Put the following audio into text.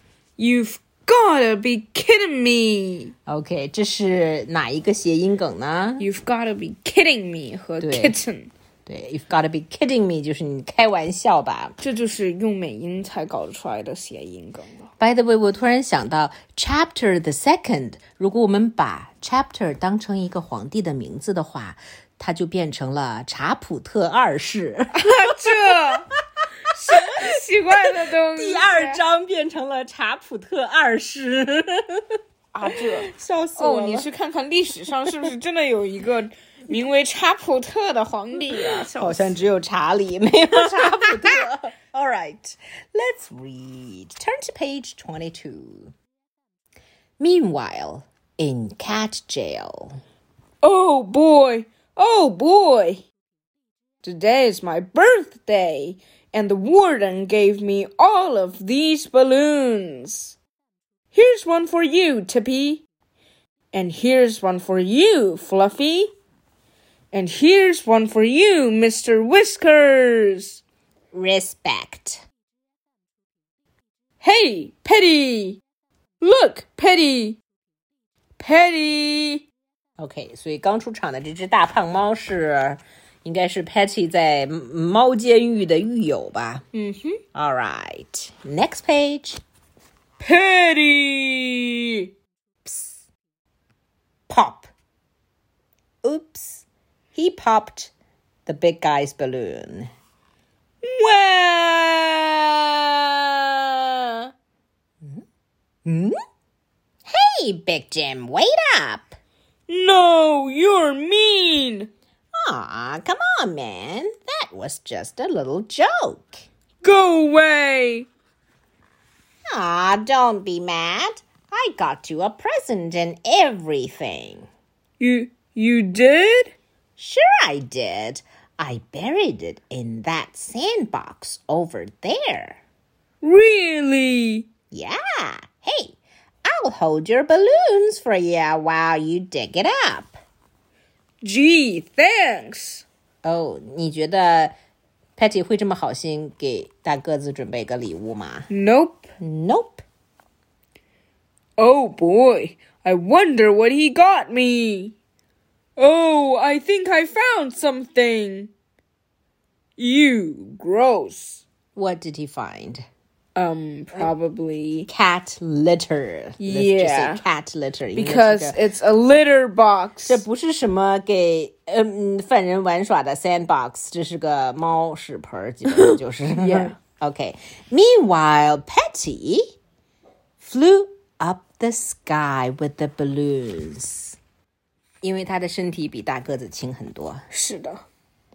You've gotta be kidding me! OK，这是哪一个谐音梗呢？ You've gotta be kidding me 和对 kitten，对，You've got to be kidding me，就是你开玩笑吧。这就是用美音才搞得出来的谐音梗 了。 By the way，我突然想到，Chapter the Second，如果我们把 Chapter 当成一个皇帝的名字的话，它就变成了查普特二世。这什么奇怪的东西？ 第二章变成了查普特二 世，,啊，这笑死我哦，了。你去看看历史上是不是真的有一个名为查普特的皇帝啊？好好像只有查理，没有查普 特。All right, let's read. Turn to page 22. Meanwhile, in cat jail. Oh boy, oh boy. Today is my birthday, and the warden gave me all of these balloons. Here's one for you, Tippy. And here's one for you, Fluffy. And here's one for you, Mr. Whiskers. Respect. Hey, Petty! Look, Petty! Petty! OK，所以刚出场的这只大胖猫是，应该是 Patty 在猫监狱的狱友吧。嗯哼。 All right, next page. Petty! Pop. Oops, he popped the big guy's balloon. Wow! Hey, Big Jim, wait up. No, you're mean! Aw, come on, man. That was just a little joke. Go away! Aw, don't be mad. I got you a present and everything. You you did? Sure, I did. I buried it in that sandbox over there. Really? Yeah. Hey, I'll hold your balloons for you while you dig it up. Gee, thanks. 哦，你觉得 Patty 会这么好心给大个子准备个礼物吗 Nope. ？Nope. Oh boy, I wonder what he got me. Oh, I think I found something. You gross. What did he find? Um, probably Cat litter. Let's Yeah. just say cat litter. 因为这 because 个 it's a litter box. 这不是什么给嗯犯人玩耍的 sandbox，这是个猫屎盆儿，基本上就是。 Yeah. Okay. Meanwhile, Patty flew up the sky with the balloons. 因为他的身体比大个子轻很多是的。